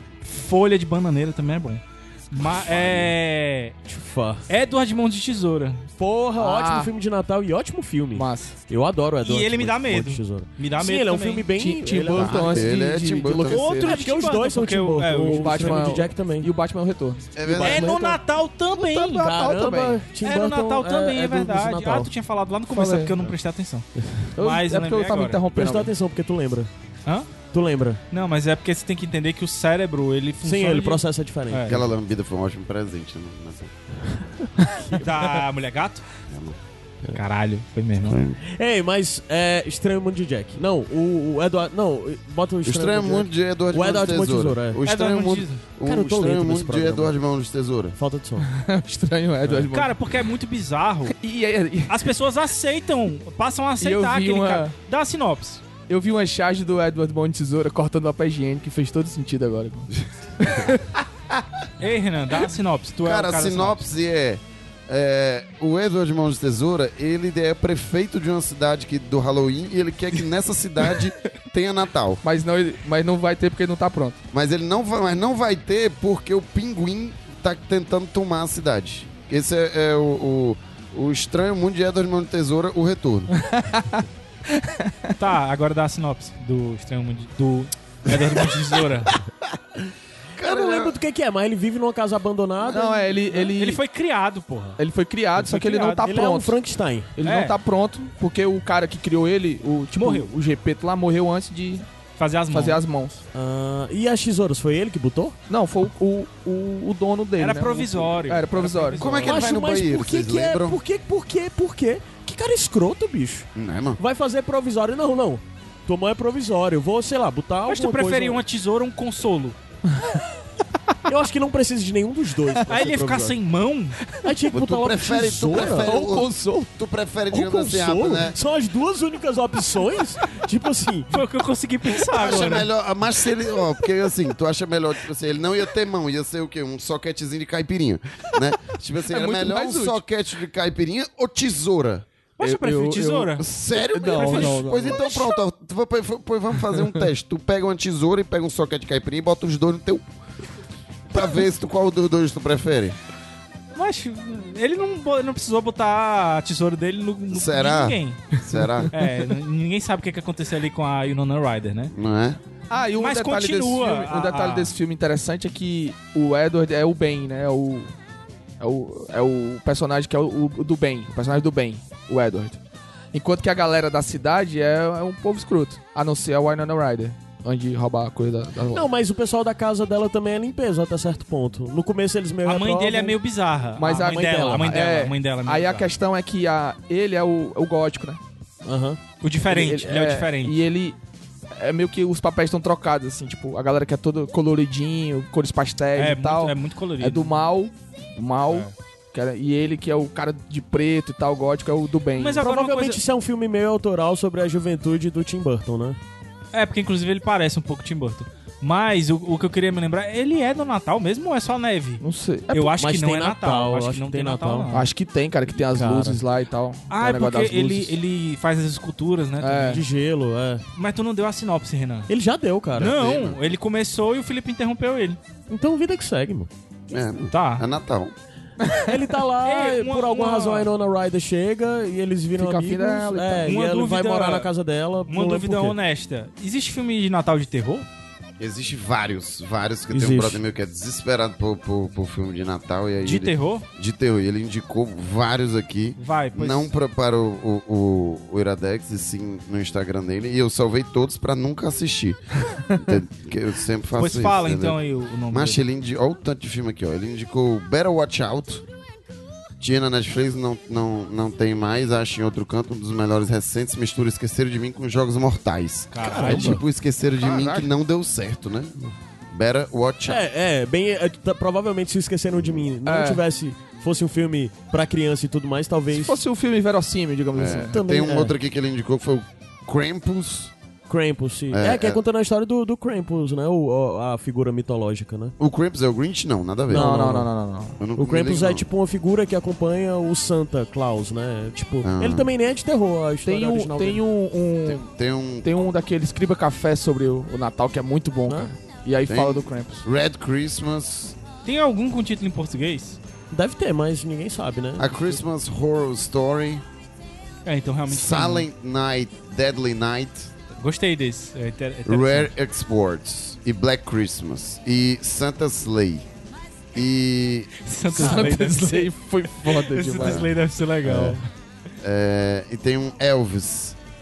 Folha de bananeira também é bom. Mas é. Chufa. Edward Mão de Tesoura. Porra, Ah. ótimo filme de Natal e ótimo filme. Mas Eu adoro o Edward. E ele me dá Mão de medo. Tesoura. Me dá Sim, medo. ele é um também. filme bem... Tim ele é- Burton antes ele é de- Tim de Burton. Logan. Outro é porque os dois são tipo Porque Tim o- Burton. é, o o Batman Batman- de Jack também. E o Batman é o retorno. É verdade. É no Natal também. Natal Caramba, também. Tim É no Burton Natal também, é, do- dos verdade. Natal. Ah, tu tinha falado lá no começo, Falei. é porque eu não prestei atenção. Eu- Mas é eu porque eu lembrei tava um agora. interrompendo. Prestou atenção, porque tu lembra. Hã? Tu lembra. Não, mas é porque você tem que entender que o cérebro, ele funciona. Sim, ele de- processa diferente. É. Aquela lambida foi um ótimo presente. Né? Mas- Da mulher gato? Caralho, foi É mesmo. Ei, mas é Estranho Mundo de Jack. Não, o, o Eduardo. Não, bota o O Estranho Mundo de Edward O Mão de Edward Mão de Tesoura. Tesoura, O Estranho Edward Mão de Mundo Tesoura. Cara, o eu tô lento Estranho nesse Mundo de programa. Edward Mão de Tesoura. Falta de som. Estranho, é, Edward Mão. Cara, porque é muito bizarro. E, e- e- As pessoas aceitam, passam a eu vi aceitar aquele uma- cara. Dá a sinopse. eu vi uma charge do Edward Mão de Tesoura cortando papel higiênico que fez todo sentido agora. Ei, Renan, dá a sinopse. Tu Cara, é o a cara da sinopse é, é, O Edward Mão de Tesoura, ele é prefeito de uma cidade que, do Halloween e ele quer que nessa cidade tenha Natal. Mas não, mas não vai ter porque não tá pronto. Mas ele não vai, mas não vai ter porque o pinguim tá tentando tomar a cidade. Esse é, é o, o, o estranho mundo de Edward Mão de Tesoura, o retorno. sinopse. Tá, agora dá a sinopse do Estranho Mundo... de- Do... Edward Mão de Tesoura. Eu não lembro do que, que é, mas ele vive numa casa abandonada. Não, é, ele, ele, Ele foi criado, porra. ele foi criado, Ele só foi que ele não criado. tá ele é um pronto. Frankenstein. Ele É. não tá pronto, porque o cara que criou ele, o, tipo, Morreu. o Gepeto lá, morreu antes de Fazer as mãos. fazer as mãos. Ah, e as tesouras, foi ele que botou? Não, foi o, o, o- o dono dele. Era né? provisório. Era provisório. Como é que Eu ele vai acho, no mas banheiro? por que Vocês que é? lembram? Por que, por que, por que? Que cara escroto, bicho. Não é, mano? Vai fazer provisório? Não, não. Tua mãe é provisório. Eu vou, sei lá, botar Mas tu alguma coisa- preferia uma tesoura ou um consolo? Eu acho que não precisa de nenhum dos dois. pra Aí ser ele ia ficar provisório. sem mão? Aí tinha que botar Mas tu logo prefere- tu tesoura. prefere ou o- consolo. Tu prefere, Ou digamos assim, ah, consolo. né? São as duas únicas opções? tipo assim... Foi o que eu consegui pensar Tu acha agora. melhor, mas se ele, ó, porque assim, tu acha melhor, tipo assim, ele não ia ter mão, ia ser o quê? Um soquetezinho de caipirinha, né? Tipo assim, É era muito melhor um mais útil. soquete de caipirinha ou tesoura? Mas Eu- tu prefere eu- tesoura? Sério? Não, mesmo? não, não. Pois então, pronto. ó, tu vai- vai- vai- vamos fazer um teste. Tu pega uma tesoura e pega um soquete de caipirinha e bota os dois no teu. Pra ver se tu, qual dos dois tu prefere. Mas ele não, bo- não precisou botar a tesoura dele no, no cu Será? de ninguém. Será? É, n- ninguém sabe o que que aconteceu ali com a Yunona Rider, né? Não é? Ah, e um Mas detalhe continua Ah, desse filme, a- um detalhe a- desse filme interessante é que o Edward é o Ben, né? É o é o, é o personagem que é o, o do bem, o personagem do bem, o Edward. Enquanto que a galera da cidade é, é um povo escroto, a não ser a Winona Ryder, onde roubar a coisa da, da Não, mas o pessoal da casa dela também é limpeza até certo ponto. No começo eles meio A mãe reprovam. dele é meio bizarra. Mas a, mãe dela, a mãe dela, é. a mãe dela. é meio Aí a bizarra. questão é que a, ele é o, o gótico, né? Aham. O diferente, ele, é, o diferente. E ele é meio que os papéis estão trocados assim, tipo, a galera que é todo coloridinho, cores pastéis É, e tal. muito, é muito colorido. É do mal, o mal. É. que era- e ele que é o cara de preto e tal, gótico, é o do bem. Mas agora uma Provavelmente coisa... isso é um filme meio autoral sobre a juventude do Tim Burton, né? É, porque inclusive ele parece um pouco Tim Burton. Mas o, o que eu queria me lembrar, ele é do Natal mesmo ou é só neve? Não sei. É, eu acho mas que não tem é Natal. Natal, eu Acho que não tem Natal, não. acho que tem, cara, que tem as Cara. luzes lá e tal. Ah, Tem o é negócio porque das ele, luzes. ele faz as esculturas, né? É. De gelo, é. Mas tu não deu a sinopse, Renan. Ele já deu, cara. Não, ele começou e o Felipe interrompeu ele. Então vida que segue, mano. É, mano. Tá. É Natal. Ele tá lá, Ei, e uma- por alguma uma- razão a Irona Ryder chega e eles viram Fica afim amigos. dela e é, tal. e Uma ele vai dúvida- morar na casa dela. não Uma lembro dúvida por quê. honesta. Existe filme de Natal de terror? Existe vários, vários. Que tem Existe. um brother meu que é desesperado por, por, por filme de Natal. E aí De ele- terror? De terror. E ele indicou vários aqui. Vai, pois. Não pra- para o, o, o- o Iradex, e sim no Instagram dele. E eu salvei todos pra nunca assistir. Entende? Porque eu sempre faço Pois isso. fala entendeu? então aí o o nome Mas dele. ele indicou. Olha o tanto de filme aqui, ó. Ele indicou Better Watch Out. Tinha na Netflix, não, não, não tem mais. Acho em outro canto, um dos melhores recentes. Mistura Esqueceram de Mim com Jogos Mortais. Caralho. É tipo Esqueceram de Mim Caraca. que não deu certo, né? Better Watch Out. É, é, bem. é, tá- provavelmente se esqueceram de mim. Não É. tivesse. Fosse um filme pra criança e tudo mais, Se talvez. fosse um filme verossímil, digamos É, assim. também, tem um é. outro aqui que ele indicou que foi o Krampus. Krampus. sim. É, É, que é é. contando a história do, do Krampus, né? O- o- a figura mitológica, né? O Krampus é o Grinch? Não, nada a ver. Não, não, não, não, não. não. Eu não- O Krampus não é lembro, tipo uma figura que acompanha o Santa Claus, né? Tipo, Ah. ele também nem é de terror, a história Tem um, original dele. tem um, não. um- Tem, tem um tem um daquele Escriba Café sobre o, o Natal que é muito bom, Hã? cara. E aí Tem? fala do Krampus. Red Christmas. Tem algum com título em português? Deve ter, mas ninguém sabe, né? A Christmas Horror Story. É, então realmente. tem Silent Night, Deadly Night. um. Gostei desse. É inter- é interessante. Rare Exports e Black Christmas e Santa Slay e Santos Lei Santa deve ser- Slay foi foda Esse demais. Slay deve ser legal. É. é, e tem um Elvis.